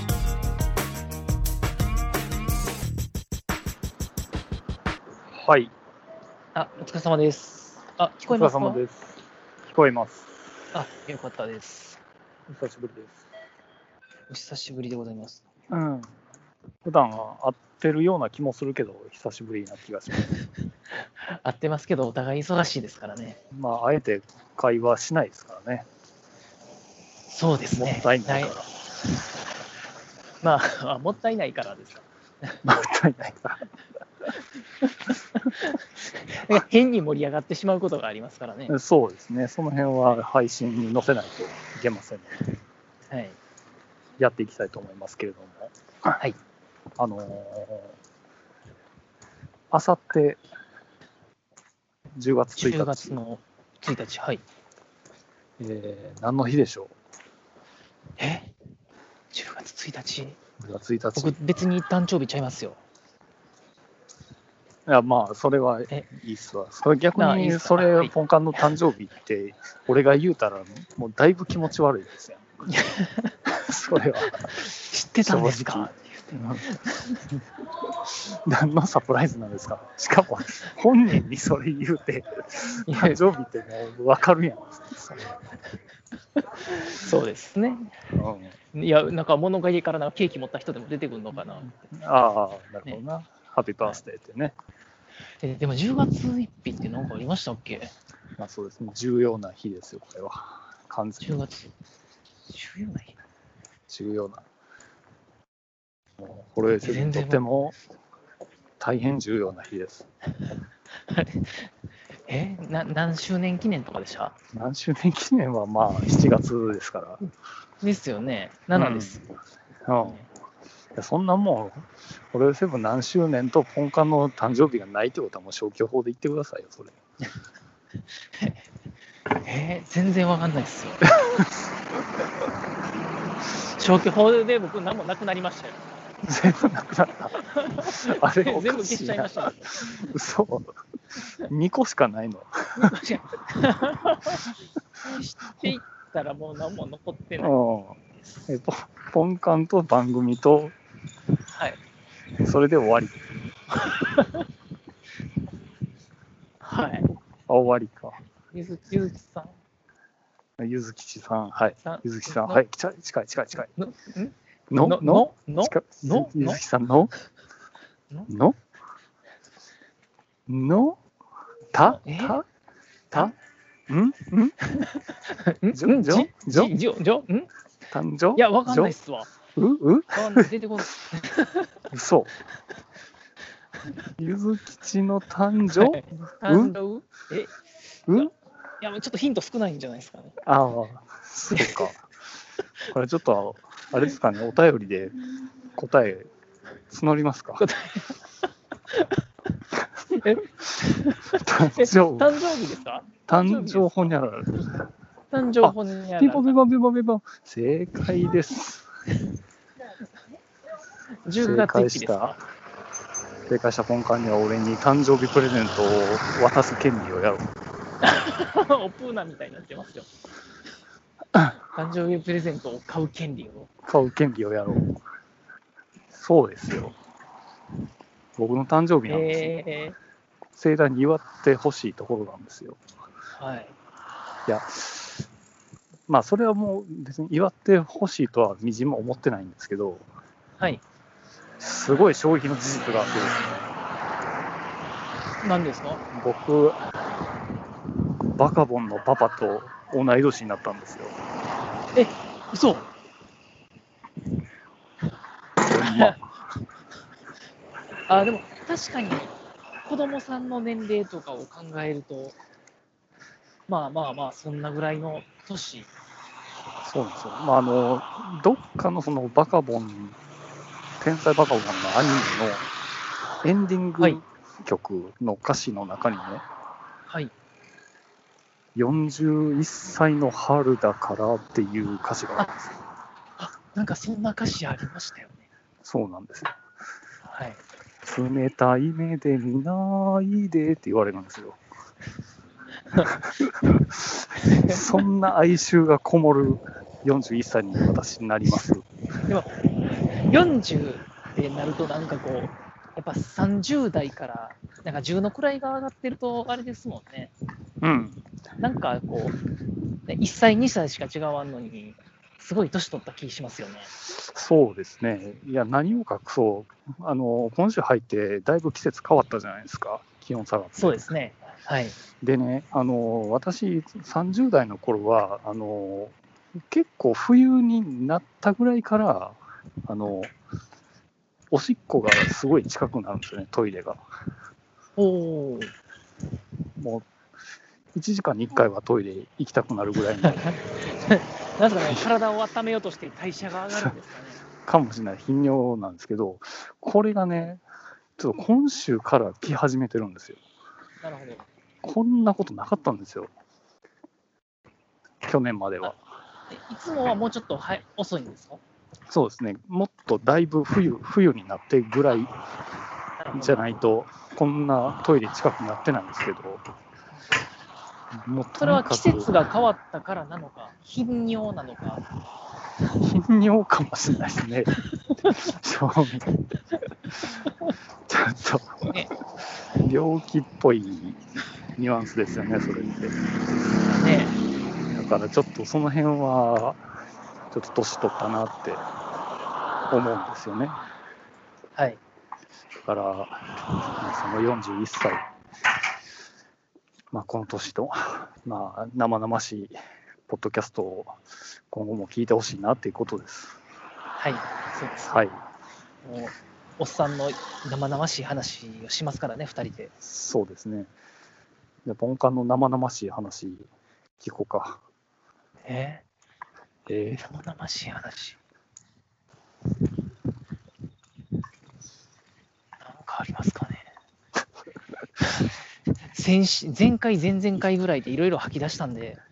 はい、あ、お疲れ様です。あ、聞おこえ疲れますか様です。聞こえます。あ、よかったです。お久しぶりです。お久しぶりでございます。うん。普段は会ってるような気もするけど、久しぶりな気が します。会ってますけど、お互い忙しいですからね。まあ、あえて会話しないですからね。そうですもね。ったいないから。まああ、もったいないからですか。もったいないから。なんか 変に盛り上がってしまうことがありますからね。そうですね。その辺は配信に載せないといけませんので、はい。やっていきたいと思いますけれども。いあのーあさって、10月1日。 10月の1日、はい。えー何の日でしょえ ?10 月1日う ?10 月1日。僕、別に誕生日ちゃいますよ。いやまあそれはいえいっすわ。それ逆なあいいっにすかそはれいポンカンの誕生日って俺が言うたらもうだいぶ気持ち悪いです よ。それは知ってたんですか何のサプライズなんですか。しかも本人にそれ言うていや誕生日ってもうわかるやん。そうですね。いや、なんか物陰からなんかケーキ持った人でも出てくるのかな。ああなるほどな。ハッピーバースデーってね。えでも10月1日って何かありましたっけまあそうですね重要な日ですよこれは完全に10月14日重要な。もうこれです全と然ても大変重要な日です。 えな何周年記念とかでした何周年記念はまあ7月ですから。ですよね7です、うんいやそんなもう、ホロヨイセブン何周年とポンカンの誕生日がないってことはもう消去法で言ってくださいよ、それ。えー全然わかんないっすよ消去法で僕何もなくなりま したよ全部なくなった。 あれ全お部か消ししいちゃいまなし。たよ嘘。2個しかないの。違う 消していったらもう何も残ってない、うん。えっと、ポンカンと番組と、はいそれで終わり。はいあ、終わりか。ゆずゆずきさんゆずきちさん、はい。さんゆずきさん、のはい。近い、近い、近い、近い。のんの、ののの、の近いのゆずきさん、の、のの、の、た、えた、た、ん、ん、んんじょ、じょ、じょ、じょじょんい誕生やわかんないっじすわょう、わう、かんない出てこない嘘。ゆずきちの誕生誕生えういや、もうちょっとヒント少ないんじゃないですかね。ああ、そうか。これちょっと、あれですかね、お便りで答え募りますか。え、誕生、誕生日ですか誕生ほにゃらら。誕生本にあピるン。ポンピンポンピンポンピンポン。正解です。 10月1日ですか正解したポンカンには俺に誕生日プレゼントを渡す権利をやろう。おプーナみたいになって ますよ。誕生日プレゼントを買う権利を。買う権利をやろう。そうですよ。僕の誕生日なんですよ。え盛大に祝ってほしいところなんですよ。ー、はい。いや、まあ、それはもう別に祝ってほしいとはみじんも思ってないんですけど、はい。すごい衝撃の事実があってですね、何ですか僕、バカボンのパパと同い年になったんですよ。嘘ほんま あ、でも確かに子供さんの年齢とかを考えると、まあまあまあ、そんなぐらいの年。そうなんですよ。まあ、あの、どっかのそのバカボン、天才バカボンのアニメのエンディンはいグ曲の歌詞の中にね、はい。 41歳の春だからっていう歌詞があるんですよ。なんかそんな歌詞ありましたよね。そうなんですよ。はい。 冷たい目で見ないでって言われるんですよ。そんな哀愁がこもる41歳に私になります。 40ってなると、なんかこう、やっぱ30代から、なんか10の位が上がってると、あれですもんね。うん。なんかこう、ね1歳、2歳しか違わんのに、すごい年取った気しますよね。そうですね。いや、何を隠そう。あの、今週入って、だいぶ季節変わったじゃないですか。気温下がって。そうですね。はい。でね、あの、私、30代の頃は、あの、結構冬になったぐらいから、あの、おしっこがすごい近くなるんですよね、トイレが。おお。もう、1時間に1回はトイレ行きたくなるぐらいのなんすかね、体を温めようとして代謝が上がるんですかね。かもしれない 頻尿なんですけど、これがね、ちょっと今週から来始めてるんですよ。なるほど。こんなことなかったんですよ。去年までは。えいつもはもうちょっとはい遅いんですか。そうですね、もっとだいぶ冬冬になってぐらいじゃないいと、こんなトイレ近くなってないんですけど、もうそとれにはかく季節が変わったからなのか、頻尿なのか、頻尿かもしれないですね。正味ちょっねと、病気っぽいニュアンスですよね、それって。ね、だからちょっとその辺は、ちょっと年取ったなって思うんですよね。だはい、から、その41歳、まあ、この年と、まあ、生々しいポッドキャストを今後も聞いてほしいなっていうことです。はい、そうです。はい。もうおっさんの生々しい話をしますからね、二人で。そうですね。じゃあ、ポンカンの生々しい話、聞こうか。ええ生々しい話。なんかありますかね。 先し前回、前々回ぐらいでいろいろ吐き出したんで、